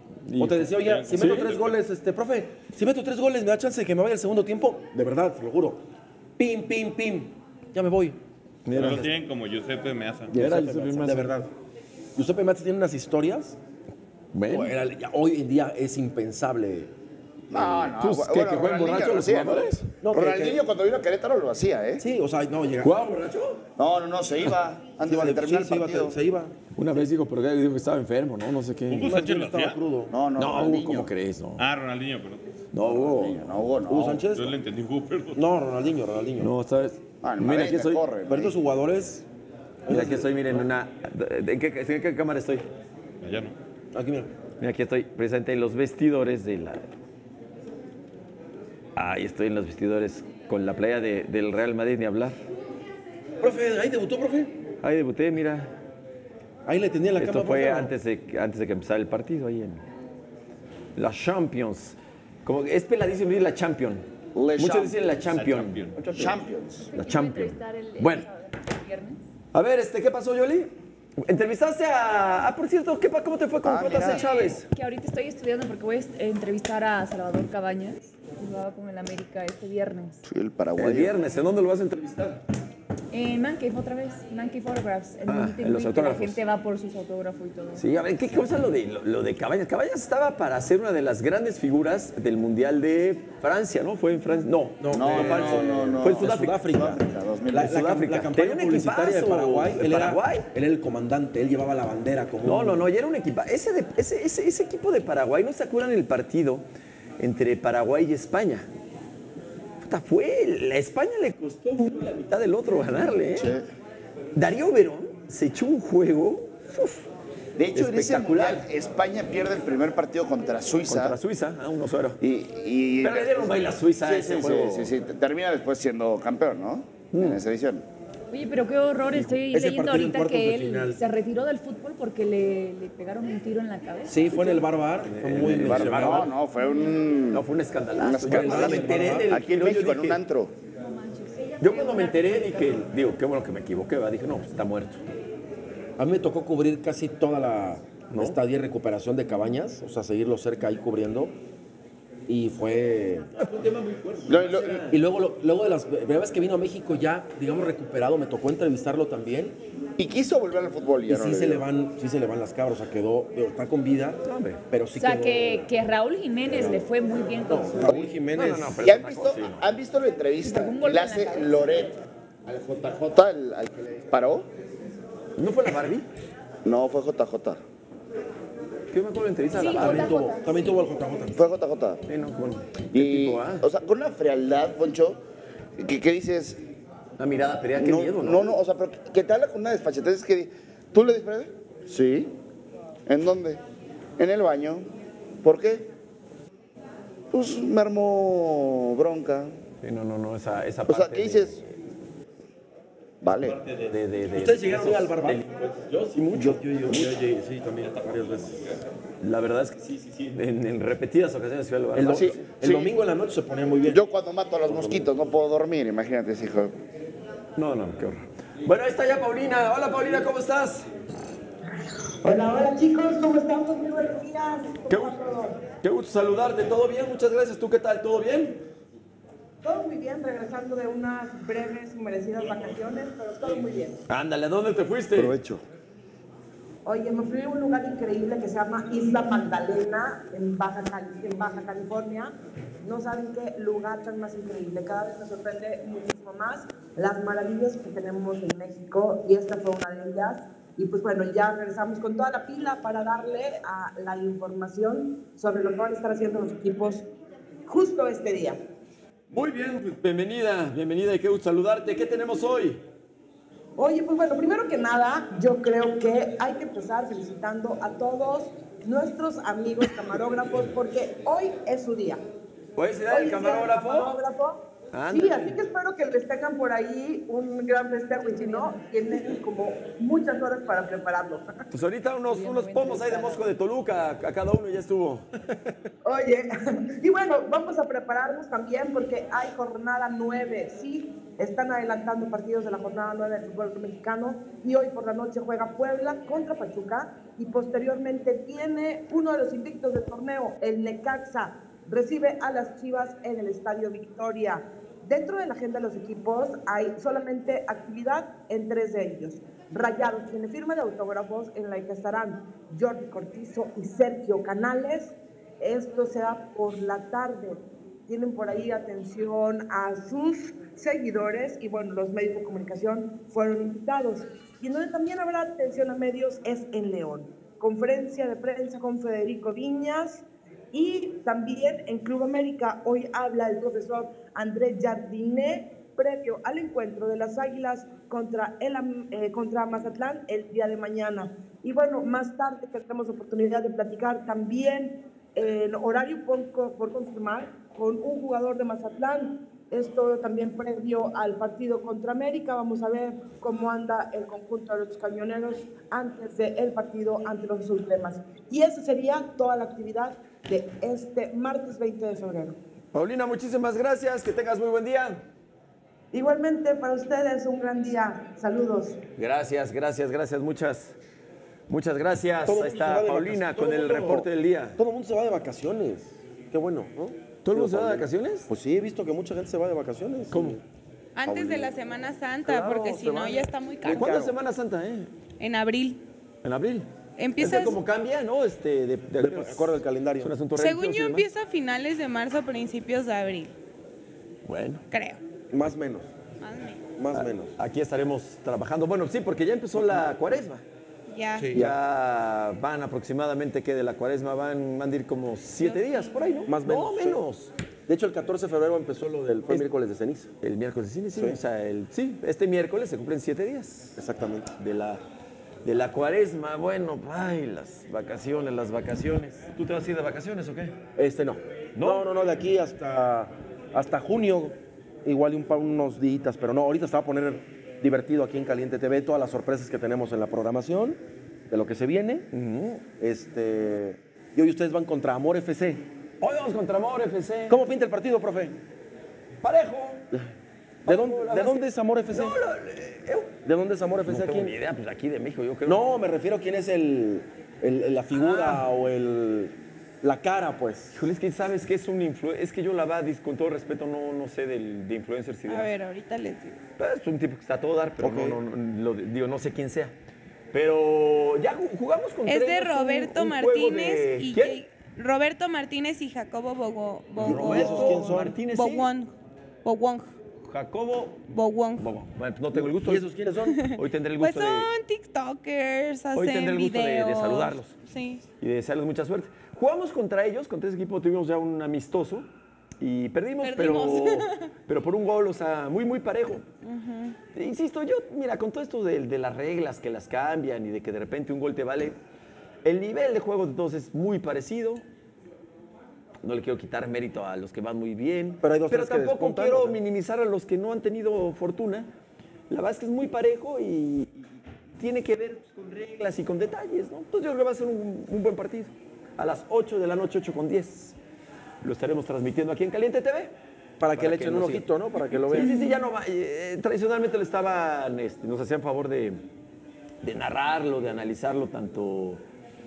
O te decía, oye, si meto tres goles, este, profe, si meto tres goles, me da chance de que me vaya al segundo tiempo. De verdad, te lo juro. Pim, pim, pim. Ya me voy. Pero lo tienen como Giuseppe Meazza. era Giuseppe Meazza. De verdad. Giuseppe Meazza tiene unas historias. Bueno. o era- ya hoy en día es impensable. No, no. Pues, bu- ¿que- bueno, que jueguen Ronaldinho borrachos lo los jugadores? No, que- Ronaldinho que- cuando vino a Querétaro lo hacía, ¿eh? Sí, o sea, no, llega. ¿Jugaba borracho? No, no, no, se iba antes iba de terminar el iba, partido. se iba. Una vez dijo, pero dijo que estaba enfermo, ¿no? No sé qué. Hugo Sánchez lo estaba hacía. crudo. No, no, No, Hugo. ¿cómo crees? No, Ah, Ronaldinho, pero no Hugo. No, Hugo, no. Hugo Sánchez. yo le entendí Hugo, perdón. No, Ronaldinho, Ronaldinho. No, ¿sabes? Ah, Mira, aquí corre, Pero estos jugadores. Mira, aquí estoy, miren, una. ¿En qué, en qué cámara estoy? Allá no. Aquí mira. Mira, aquí estoy precisamente en los vestidores de la. Ahí estoy en los vestidores con la playa de- del Real Madrid, ni hablar. Profe, ahí debutó, profe. Ahí debuté, mira. Ahí le tenía la Esto cama. fue antes de, antes de que empezara el partido, ahí en la Champions. Como que es peladísimo decir la Champion. Le Muchos Champ- dicen la Champion. Champion. Champions. La Champion. Bueno, A ver, este, ¿qué pasó, Yoli? Entrevistaste a. Ah, por cierto, ¿qué, pa- ¿cómo te fue con Ah. Chávez? Que ahorita estoy estudiando porque voy a entrevistar a Salvador Cabañas, jugaba con el América este viernes. Sí, el paraguayo. El viernes, ¿en dónde lo vas a entrevistar? En Mancave otra vez, Mancave Photographs. En Ah, en los que la autógrafos. gente va por sus autógrafos y todo. Sí, a ver, ¿qué cosa lo de, lo, lo de Cabañas? Cabañas estaba para ser una de las grandes figuras del Mundial de Francia, ¿no? ¿Fue en Francia? No, no, No, no, Francia. no, no. Fue en Sudáfrica. Sudáfrica. Sudáfrica, 2000. La, la, Sudáfrica. la campaña un publicitaria de equipazo Paraguay, él era, Paraguay. él era el comandante, él llevaba la bandera como No, un- no, no, y era un equipo. Ese, de- ese, ese, ese equipo de Paraguay, ¿no se acuerdan el partido entre Paraguay y España? Puta, fue. La España le costó la mitad del otro ganarle, ¿eh? Darío Verón se echó un juego. uf, De hecho, en ese espectacular. mundial, España pierde el primer partido contra Suiza. Contra Suiza, a 1-0. Y, y- Pero le dieron baile a Suiza Sí, ese sí, juego. sí, sí, sí. Termina después siendo campeón, ¿no? En esa edición. Oye, pero qué horror, estoy Ese leyendo ahorita que él final. se retiró del fútbol porque le, le pegaron un tiro en la cabeza. Sí, fue en el Barbar, fue muy El bar- no, no, fue un. No, fue un escandalazo. Un escandalazo. Yo cuando me enteré del- Aquí en México, en un antro. Yo cuando me enteré dije, digo, qué bueno que me equivoqué, ¿verdad? dije, no, pues está muerto. A mí me tocó cubrir casi toda la ¿No? estadía recuperación de Cabañas, o sea, seguirlo cerca ahí cubriendo. Y fue... Lo- lo- Y luego, lo- luego de las breves que vino a México ya, digamos, recuperado, me tocó entrevistarlo también. y quiso volver al fútbol y Y no sí le se, le van, sí se le van las cabras, o sea, quedó, está con vida, pero sí o sea, quedó... que, que Raúl Jiménez le fue muy bien con su... Raúl Jiménez... ¿Y han visto, han visto la entrevista Un la hace. Loret al JJ, al, al que le disparó? ¿No fue la Barbie? No, fue JJ. ¿Qué me acuerdo de entrevista a la Sí? También tuvo, también tuvo el JJ. Fue JJ. Sí, no, bueno. ¿Qué Y, tipo, ah? o sea, con una frialdad, Poncho, que, que dices, Una mirada perea, qué no, miedo, ¿no? no, no, o sea, pero que te habla con una desfachatez que ¿tú le disparaste? Sí. ¿En dónde? En el baño. ¿Por qué? Pues me armó bronca. Sí, no, no, no, esa, esa O sea, parte ¿qué dices? Vale. De, de, de, de- ¿Ustedes de llegaron esos al Barbar? Yo sí, mucho. Yo, yo, yo, yo, yo, sí, también, varias veces. La verdad es que sí, sí, sí. En, en repetidas ocasiones fui al Barbar. El, do- Sí, el sí. domingo en la noche se ponía muy bien. Yo cuando mato a los mosquitos no puedo dormir, imagínate, ese hijo. No, no, qué horror. Bueno, ahí está ya Paulina. Hola, Paulina, ¿cómo estás? Hola, hola chicos, ¿cómo estamos? Muy buenos días. Qué gusto, qué gusto saludarte. ¿Todo bien? Muchas gracias. ¿Tú qué tal? ¿Todo bien? Todo muy bien, regresando de unas breves y merecidas vacaciones, pero todo muy bien. Ándale, ¿a dónde te fuiste? Aprovecho. Oye, me fui a un lugar increíble que se llama Isla Magdalena, en Baja, Cali- en Baja California. No saben qué lugar tan más increíble. Cada vez me sorprende muchísimo más las maravillas que tenemos en México y esta fue una de ellas. Y pues bueno, ya regresamos con toda la pila para darle a la información sobre lo que van a estar haciendo los equipos justo este día. Muy bien, bienvenida, bienvenida y qué gusto saludarte. ¿Qué tenemos hoy? Oye, pues bueno, primero que nada, yo creo que hay que empezar felicitando a todos nuestros amigos camarógrafos porque hoy es su día. ¿Puedes ir al camarógrafo. Sí, así que espero que les tengan por ahí un gran festejo y si no, tienen como muchas horas para prepararlo. Pues ahorita unos, unos pomos ahí de Mosco de Toluca, a cada uno ya estuvo. Oye, y bueno, vamos a prepararnos también porque hay jornada 9, sí, están adelantando partidos de la jornada 9 del fútbol mexicano y hoy por la noche juega Puebla contra Pachuca y posteriormente viene uno de los invictos del torneo, el Necaxa, recibe a las Chivas en el Estadio Victoria. Dentro de la agenda de los equipos hay solamente actividad en tres de ellos. Rayados tiene firma de autógrafos en la que estarán Jordi Cortizo y Sergio Canales. Esto será por la tarde. Tienen por ahí atención a sus seguidores y bueno, los medios de comunicación fueron invitados. Y donde también habrá atención a medios es en León. Conferencia de prensa con Federico Viñas y también en Club América hoy habla el profesor André Jardiné previo al encuentro de las Águilas contra, el, eh, contra Mazatlán el día de mañana. Y bueno, más tarde tendremos oportunidad de platicar también en horario por, por confirmar con un jugador de Mazatlán. Esto también previo al partido contra América. Vamos a ver cómo anda el conjunto de los cañoneros antes del partido ante los Sultemas. Y esa sería toda la actividad de este martes 20 de febrero. Paulina, muchísimas gracias, que tengas muy buen día. Igualmente para ustedes un gran día. Saludos. Gracias, gracias, gracias, muchas, muchas gracias. Todo Ahí está de Paulina con el reporte del día. Todo el mundo se va de vacaciones. Qué bueno, ¿no? ¿Todo el mundo se va de vacaciones? Pues sí, he visto que mucha gente se va de vacaciones. ¿Cómo? Antes de la Semana Santa, Claro, porque se si no ya está muy caro. ¿Cuándo es Semana Santa, eh? En abril. En abril. Empieza- como cambia, ¿no? Este, de, de, De acuerdo al calendario. Es un asunto Según yo empieza a finales de marzo, principios de abril, Bueno. creo. Más menos. Más o menos. Más menos. Aquí estaremos trabajando. Bueno, sí, porque ya empezó la cuaresma. Ya. Ya van aproximadamente, que de la cuaresma van, van a ir como siete días por ahí, ¿no? Más menos. No, sí. menos. De hecho, el 14 de febrero empezó lo del fue el miércoles de ceniza. El miércoles de sí. Sí. O sea, el, sí, este miércoles se cumplen siete días. Exactamente. De la, de la cuaresma. Bueno, ay, las vacaciones, las vacaciones. ¿Tú te vas a ir de vacaciones o qué? Este no. No, no, no, de aquí hasta, hasta junio, igual un, pa- unos días, pero no, ahorita se va a poner divertido aquí en Caliente TV, todas las sorpresas que tenemos en la programación, de lo que se viene. Este, y hoy ustedes van contra Amor FC. Hoy vamos contra Amor FC. ¿Cómo pinta el partido, profe? Parejo. ¿De dónde, ¿de dónde es Amor FC? ¿De dónde es Amor No FC tengo aquí? ni idea, pues aquí de México, yo creo. No, me refiero a quién es el, el- la figura o el, la cara, pues. Híjole, es que sabes que es un influencer. Es que yo la verdad, con todo respeto, no, no sé del, de influencers y A ver, ahorita les digo. Pero es un tipo que está a todo dar, pero Ok. no, no, no, lo- digo, no sé quién sea. Pero ya ju- jugamos con Es de un- Roberto un Martínez de- y Roberto Martínez y Jacobo Bogo, Bogo, ¿Esos quién son? Martínez, sí. Bowong. Jacobo. Bowong. Bueno, pues no tengo el gusto. ¿Y esos quiénes son? Hoy tendré el Pues gusto son de, TikTokers, hacen Hoy tendré el gusto de- de saludarlos. Sí. y de desearles mucha suerte. Jugamos contra ellos, contra ese equipo tuvimos ya un amistoso y perdimos, Perdimos. Pero, pero por un gol, o sea, muy, muy parejo. Insisto, yo, mira, con todo esto de, de las reglas que las cambian y de que de repente un gol te vale, el nivel de juego de todos es muy parecido. No le quiero quitar mérito a los que van muy bien. Pero hay dos, que tampoco quiero minimizar a los que no han tenido fortuna. La verdad es que es muy parejo y, tiene que ver pues, con reglas y con detalles, ¿no? Entonces yo creo que va a ser un, un buen partido. A las 8 de la noche, 8 con 10. Lo estaremos transmitiendo aquí en Caliente TV. Para que le echen un sigan. ojito, ¿no? Para que lo Sí, vean. sí, sí, ya no va. eh, tradicionalmente le estaban, este, nos hacían favor de, de narrarlo, de analizarlo, tanto,